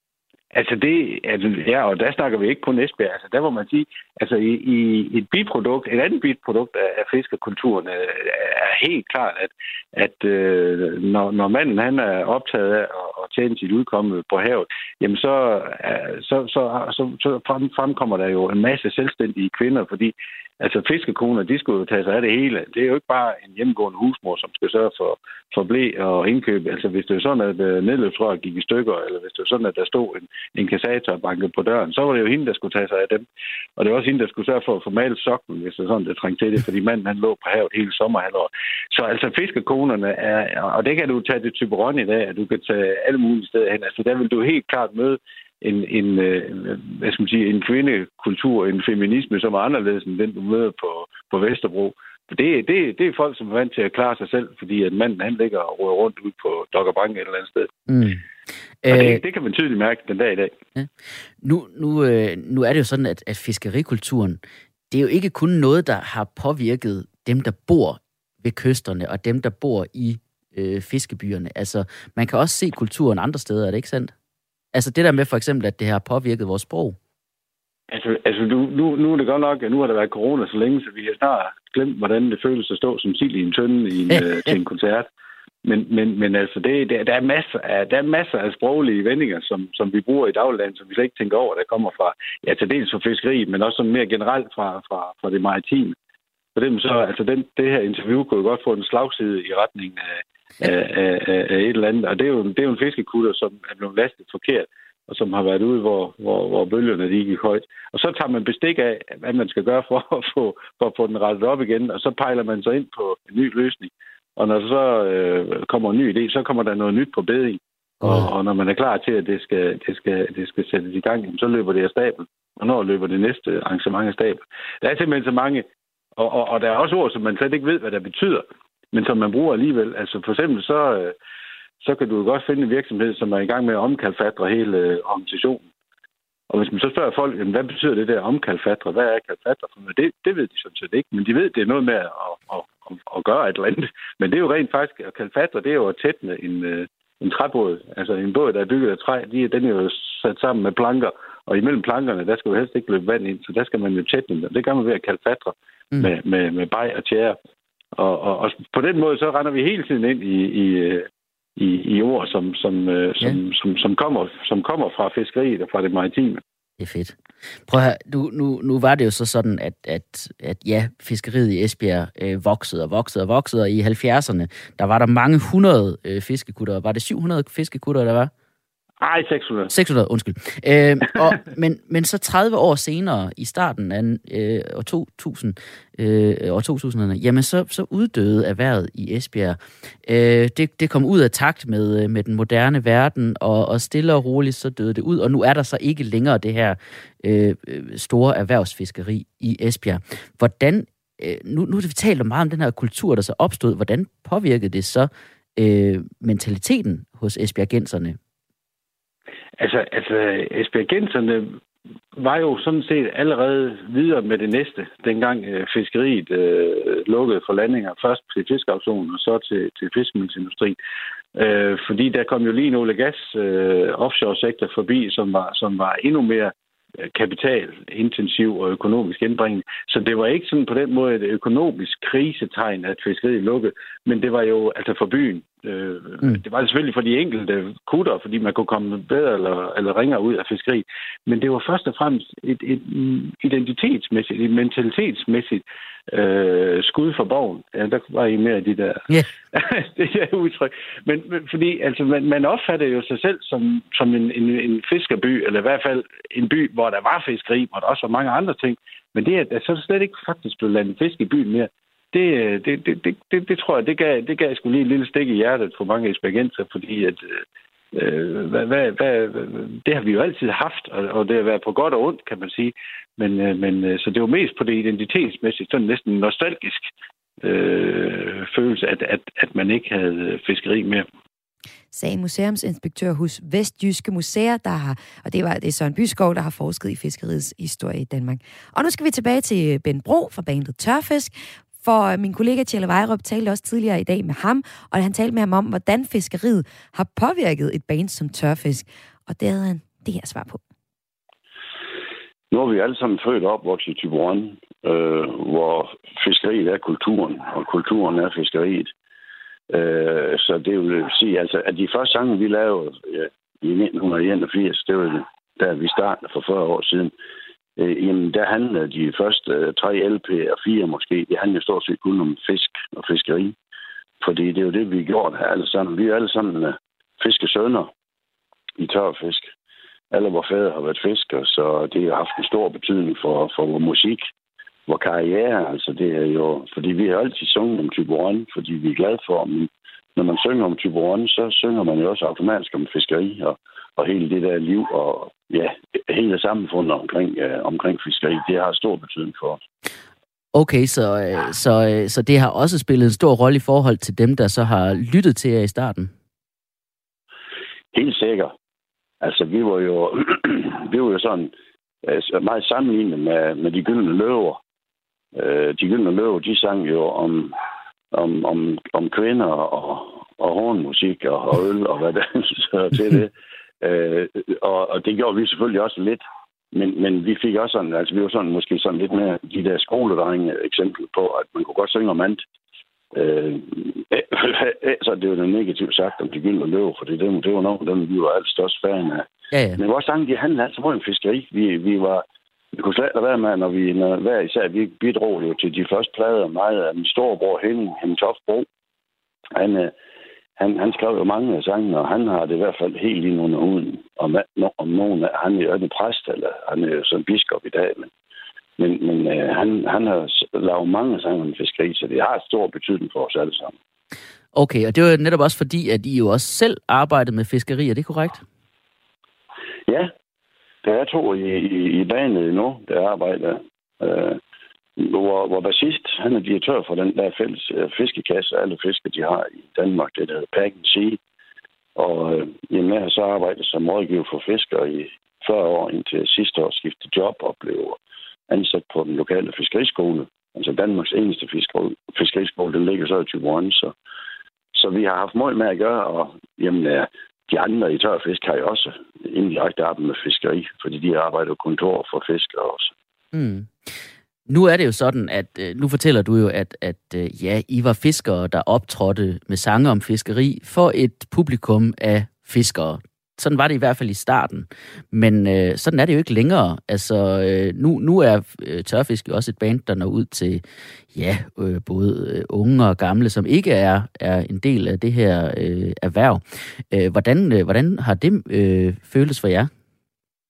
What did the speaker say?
Altså det, altså, ja, og der snakker vi ikke kun Esbjerg. Altså der må man sige, altså i, i et biprodukt, et andet biprodukt af, af fiskerkulturen øh, er helt klart, at, at øh, når, når manden han er optaget af at, at tjene sit udkomme på havet, jamen så, øh, så, så, så, så frem, fremkommer der jo en masse selvstændige kvinder, fordi Altså fiskekoner, de skulle jo tage sig af det hele. Det er jo ikke bare en hjemmegående husmor, som skal sørge for, for blæ og indkøb. Altså hvis det er sådan, at øh, nedløbsrøret gik i stykker, eller hvis det er sådan, at der stod en, en kassator banket på døren, så var det jo hende, der skulle tage sig af dem. Og det var også hende, der skulle sørge for at få malet sokken, hvis det er sådan, det trængte til det, fordi manden han lå på havet hele sommerhalvåret. Så altså fiskekonerne er, og det kan du tage til Typeron i dag, at du kan tage alle mulige steder hen. Altså der vil du helt klart møde en, en, øh, hvad skal man sige, en kvindekultur, en feminisme, som er anderledes end den, du møder på, på Vesterbro. For det, det, det er folk, som er vant til at klare sig selv, fordi at manden han ligger og rører rundt ud på Dokkerbank et eller andet sted. Mm. Og det, øh, det kan man tydeligt mærke den dag i dag. Ja. Nu, nu, øh, nu er det jo sådan, at, at fiskerikulturen, det er jo ikke kun noget, der har påvirket dem, der bor ved kysterne, og dem, der bor i øh, fiskebyerne. Altså, man kan også se kulturen andre steder, er det ikke sandt? Altså det der med for eksempel, at det har påvirket vores sprog. Altså, altså nu, nu, nu er det godt nok, at nu har der været corona så længe, så vi har snart glemt, hvordan det føles at stå som sild i en tønde i en, øh, til en koncert. Men, men, men altså, det, det, der, er masser af, der er masser af sproglige vendinger, som, som vi bruger i dagligdagen, som vi slet ikke tænker over, der kommer fra, ja, til dels fra fiskeri, men også sådan mere generelt fra, fra, fra det maritime. For dem så, altså den, det her interview kunne jo godt få en slagside i retning af, af, af, af et eller andet. Og det er jo, det er jo en fiskekutter, som er blevet lastet forkert, og som har været ude, hvor, hvor, hvor bølgerne de gik højt. Og så tager man bestik af, hvad man skal gøre for at få, for at få den rettet op igen, og så pejler man sig ind på en ny løsning. Og når der så øh, kommer en ny idé, så kommer der noget nyt på beding. Og, og når man er klar til, at det skal, det skal, det skal sættes i gang, så løber det af stabel. Og når løber det næste arrangement af stabel. Der er simpelthen så mange, og, og, og der er også ord, som man slet ikke ved, hvad der betyder, men som man bruger alligevel. Altså for eksempel så, øh, så kan du jo godt finde en virksomhed, som er i gang med at omkalfatre hele øh, organisationen. Og hvis man så spørger folk, jamen, hvad betyder det der omkalfatre? Hvad er kalfatre for noget? Det, det ved de sådan set ikke, men de ved, det er noget med at, at, at, at gøre et eller andet. Men det er jo rent faktisk, at kalfatre, det er jo at tætne en, øh, en træbåd. Altså en båd, der er bygget af træ, de, den er jo sat sammen med planker, og imellem plankerne, der skal jo helst ikke løbe vand ind, så der skal man jo tætne dem. Det gør man ved at kalfatre mm. med, med, med bag og tjære. Og, og, og på den måde, så render vi hele tiden ind i, i, i, i ord, som, som, ja. som, som, som, kommer, som kommer fra fiskeriet og fra det maritime. Det er fedt. Prøv at høre, nu, nu, nu var det jo så sådan, at, at, at ja, fiskeriet i Esbjerg øh, voksede og voksede og voksede, og i 70'erne, der var der mange hundrede øh, fiskekutter. Var det 700 fiskekutter, der var? Nej, 600. 600, undskyld. Øh, og, men, men så 30 år senere, i starten af øh, år 2000, øh, år 2000'erne, jamen så, så uddøde erhvervet i Esbjerg. Øh, det, det kom ud af takt med, øh, med den moderne verden, og, og stille og roligt så døde det ud, og nu er der så ikke længere det her øh, store erhvervsfiskeri i Esbjerg. Hvordan, øh, nu, nu har vi talt meget om den her kultur, der så opstod, hvordan påvirkede det så øh, mentaliteten hos esbjergenserne? Altså, altså aspergenserne var jo sådan set allerede videre med det næste, dengang øh, fiskeriet øh, lukkede for landinger. Først til fiskauktionen og så til, til fiskemiddelsindustrien. Øh, fordi der kom jo lige en olie gas øh, offshore-sektor forbi, som var, som var endnu mere øh, kapitalintensiv og økonomisk indbringende. Så det var ikke sådan på den måde et økonomisk krisetegn, at fiskeriet lukkede, men det var jo altså for byen. Øh, mm. Det var selvfølgelig for de enkelte kutter, fordi man kunne komme bedre eller, eller ringere ud af fiskeri. Men det var først og fremmest et, et identitetsmæssigt, et mentalitetsmæssigt øh, skud for borgen. Ja, der var I mere af de der... Yeah. det er udtryk. Men, men fordi altså, man, man opfatter jo sig selv som, som en, en, en fiskerby, eller i hvert fald en by, hvor der var fiskeri, hvor der også var mange andre ting. Men det er så er slet ikke faktisk blevet landet fisk i byen mere. Det, øh, det, det, det, det, det tror jeg, det gav, det gav sgu lige et lille stik i hjertet for mange eksperienser, fordi at, øh, hvad, hvad, hvad, det har vi jo altid haft, og, og det har været på godt og ondt, kan man sige. Men, øh, men øh, så det var mest på det identitetsmæssigt, sådan næsten nostalgisk øh, følelse, at, at, at man ikke havde fiskeri mere sagde museumsinspektør hos Vestjyske Museer, der har, og det var det er Søren Byskov, der har forsket i fiskeriets historie i Danmark. Og nu skal vi tilbage til Ben Bro fra bandet Tørfisk, for øh, min kollega Tjelle Vejrup talte også tidligere i dag med ham, og han talte med ham om, hvordan fiskeriet har påvirket et band som Tørfisk. Og det havde han det her svar på. Nu er vi alle sammen født og opvokset i Tiburon, øh, hvor fiskeriet er kulturen, og kulturen er fiskeriet. Øh, så det vil sige, altså, at de første sange, vi lavede ja, i 1981, det var der vi startede for 40 år siden, øh, jamen der handlede de første øh, tre LP og fire måske, det handlede stort set kun om fisk og fiskeri. Fordi det er jo det, vi har gjort her alle sammen. Vi er alle sammen øh, fiskesønner i tørfisk alle vores fædre har været fiskere, så det har haft en stor betydning for, for vores musik, vores karriere. Altså det er jo, fordi vi har altid sunget om Tyborøn, fordi vi er glade for, men når man synger om Tyboron, så synger man jo også automatisk om fiskeri og, og hele det der liv og ja, hele samfundet omkring, øh, omkring fiskeri. Det har stor betydning for os. Okay, så, øh, så, øh, så det har også spillet en stor rolle i forhold til dem, der så har lyttet til jer i starten? Helt sikkert. Altså, vi var jo, vi var jo sådan altså, meget sammenlignet med, med de gyldne løver. Øh, de gyldne løver, de sang jo om, om, om, om kvinder og, og hornmusik og, og øl og hvad der så til det. Øh, og, og det gjorde vi selvfølgelig også lidt. Men, men vi fik også sådan, altså vi var sådan måske sådan lidt mere de der skoledrenge eksempel på, at man kunne godt synge om andet. Øh, så det var det negativt sagt om de gyldne løv, for det, det var af dem, vi var alt størst fan af. Ja, ja. Men vores sange, de handlede altså om fiskeri. Vi, vi var, vi kunne slet ikke være med, når vi når hver især, vi bidrog jo til de første plader meget af min storebror Henning, Henning Toftbro. Han, øh, han, han skrev jo mange af sangene, og han har det i hvert fald helt ind under huden. Om, om nogen, han er jo en præst, eller han er jo sådan biskop i dag, men, men, men øh, han, han har lavet mange sange om fiskeri, så det har stor betydning for os alle sammen. Okay, og det var netop også fordi, at I jo også selv arbejdede med fiskeri, er det korrekt? Ja, der er to i, i, i banen nu, der arbejder. Øh, hvor, hvor bassist, han er direktør for den der fælles øh, fiskekasse, alle fisker, de har i Danmark, det der hedder Pack Sea. Og øh, jamen, jeg har så arbejdet som rådgiver for fiskere i 40 år, indtil sidste år skiftede job og blev ansat på den lokale fiskeriskole. Altså Danmarks eneste fiskeriskole, den ligger så i Tyborg, så, så vi har haft mål med at gøre, og jamen, de andre i tørfisk har jo også indirekte arbejde med fiskeri, fordi de arbejder kontor for fiskere også. Mm. Nu er det jo sådan, at øh, nu fortæller du jo, at, at øh, ja, I var fiskere, der optrådte med sange om fiskeri for et publikum af fiskere. Sådan var det i hvert fald i starten. Men øh, sådan er det jo ikke længere. Altså, øh, nu, nu er øh, Tørfisk jo også et band, der når ud til ja, øh, både øh, unge og gamle, som ikke er, er en del af det her øh, erhverv. Øh, hvordan, øh, hvordan har det øh, føltes for jer?